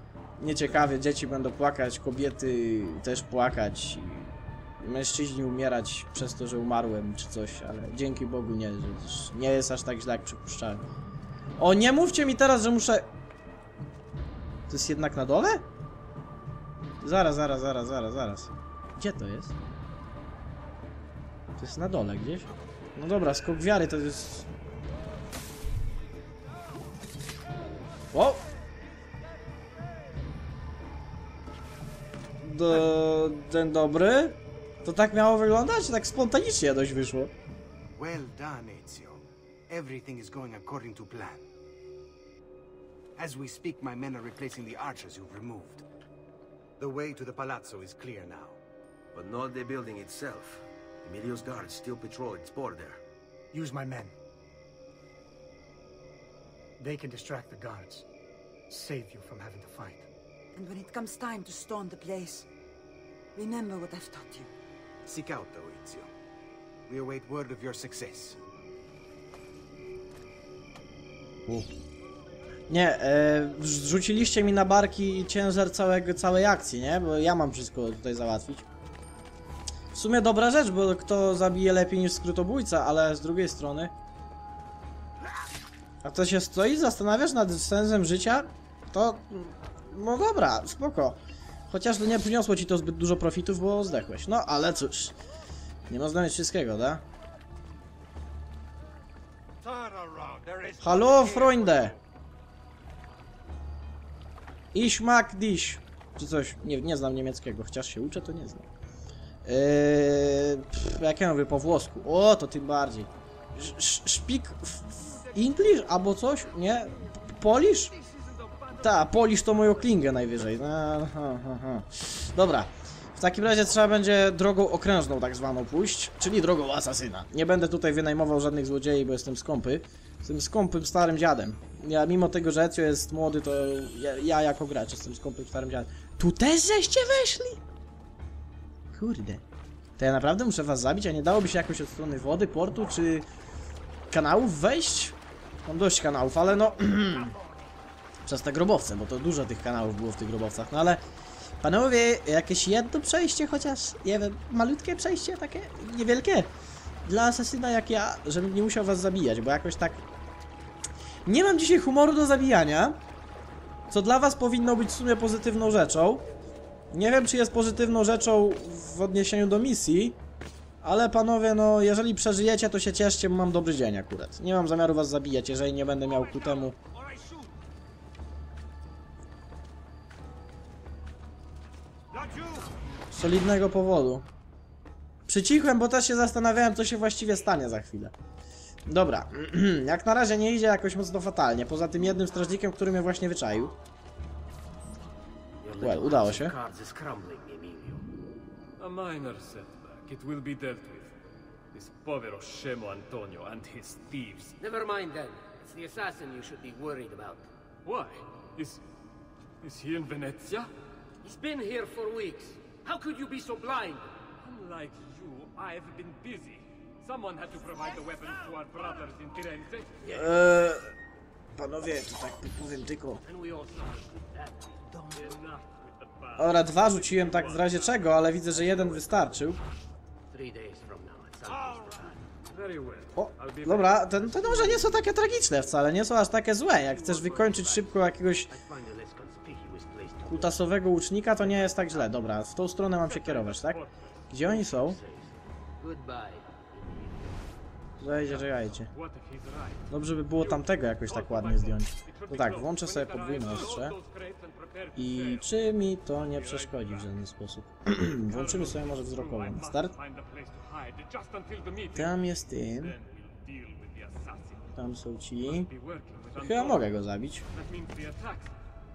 Nieciekawie, dzieci będą płakać, kobiety też płakać. Mężczyźni umierać przez to, że umarłem czy coś, ale dzięki Bogu nie, nie jest aż tak źle jak przypuszczałem. O, nie mówcie mi teraz, że muszę... To jest jednak na dole? Zaraz, zaraz, zaraz, zaraz, zaraz. Gdzie to jest? To jest na dole gdzieś? No dobra, skok wiary to jest... O! Do... Dzień dobry? To tak miało wyglądać? Tak spontanicznie dość wyszło. Well done, Ezio. Everything is going according to plan. As we speak, my men are replacing the archers you've removed. The way to the palazzo is clear now. But not the building itself. Emilio's guards still patrol its border. Use my men. They can distract the guards. Save you from having to fight. And when it comes time to storm the place, remember what I've taught you. Seek out, though, Ezio. We await word of your success. Oh. Nie, e, zrzuciliście mi na barki ciężar całego, całej akcji, nie? Bo ja mam wszystko tutaj załatwić. W sumie dobra rzecz, bo kto zabije lepiej niż skrótobójca, ale z drugiej strony... A to się stoi, zastanawiasz nad sensem życia? To... No dobra, spoko. Chociaż to nie przyniosło ci to zbyt dużo profitów, bo zdechłeś. No, ale cóż. Nie można mieć wszystkiego, da? Hallo, Freunde! Ich mag dich. Czy coś. Nie, nie znam niemieckiego, chociaż się uczę, to nie znam. Eee, pff, jak ja mówię po włosku? O, to tym bardziej. Sz- sz- Szpik English albo coś? Nie? P- Polish? Ta, Polish to moją klingę najwyżej. Aha, aha, aha. Dobra. W takim razie trzeba będzie drogą okrężną tak zwaną pójść, czyli drogą asasyna. Nie będę tutaj wynajmował żadnych złodziei, bo jestem skąpy. Jestem skąpym starym dziadem. Ja mimo tego, że Ezio jest młody, to ja, ja jako gracz jestem skąpym starym dziadem. Tu też żeście weszli? Kurde. To ja naprawdę muszę was zabić, a nie dałoby się jakoś od strony wody, portu, czy kanałów wejść? Mam dość kanałów, ale no... Przez te grobowce, bo to dużo tych kanałów było w tych grobowcach, no ale... Panowie, jakieś jedno przejście chociaż, nie wiem, malutkie przejście takie, niewielkie? Dla asasyna jak ja, żebym nie musiał was zabijać, bo jakoś tak... Nie mam dzisiaj humoru do zabijania, co dla was powinno być w sumie pozytywną rzeczą. Nie wiem, czy jest pozytywną rzeczą w odniesieniu do misji, ale panowie, no, jeżeli przeżyjecie, to się cieszcie, bo mam dobry dzień akurat. Nie mam zamiaru was zabijać, jeżeli nie będę miał ku temu... Solidnego powodu. Przycichłem, bo też się zastanawiałem, co się właściwie stanie za chwilę. Dobra, jak na razie nie idzie jakoś mocno fatalnie, poza tym jednym strażnikiem, który mnie właśnie wyczaił. Well, udało się. A minor setback. It will be dealt with. This povero Scemo Antonio and his thieves. Never mind then. It's the assassin you should be worried about. Why? Is... is he in Venezia? He's been here for weeks. How could you be so blind? Unlike you, I've been busy. Someone had to provide the weapons to our brothers in Firenze. Eee, panowie, to tak powiem tylko. Dobra, dwa rzuciłem tak w razie czego, ale widzę, że jeden wystarczył. O, dobra, te, te noże nie są takie tragiczne wcale, nie są aż takie złe. Jak chcesz wykończyć szybko jakiegoś kutasowego łucznika, to nie jest tak źle. Dobra, w tą stronę mam się kierować, tak? Gdzie oni są? Czekajcie, czekajcie. Dobrze by było tamtego jakoś tak ładnie zdjąć. No tak, włączę sobie podwójne ostrze. I czy mi to nie przeszkodzi w żaden sposób? Włączymy sobie może wzrokową. Start. Tam jest tym. Tam są ci. Chyba mogę go zabić.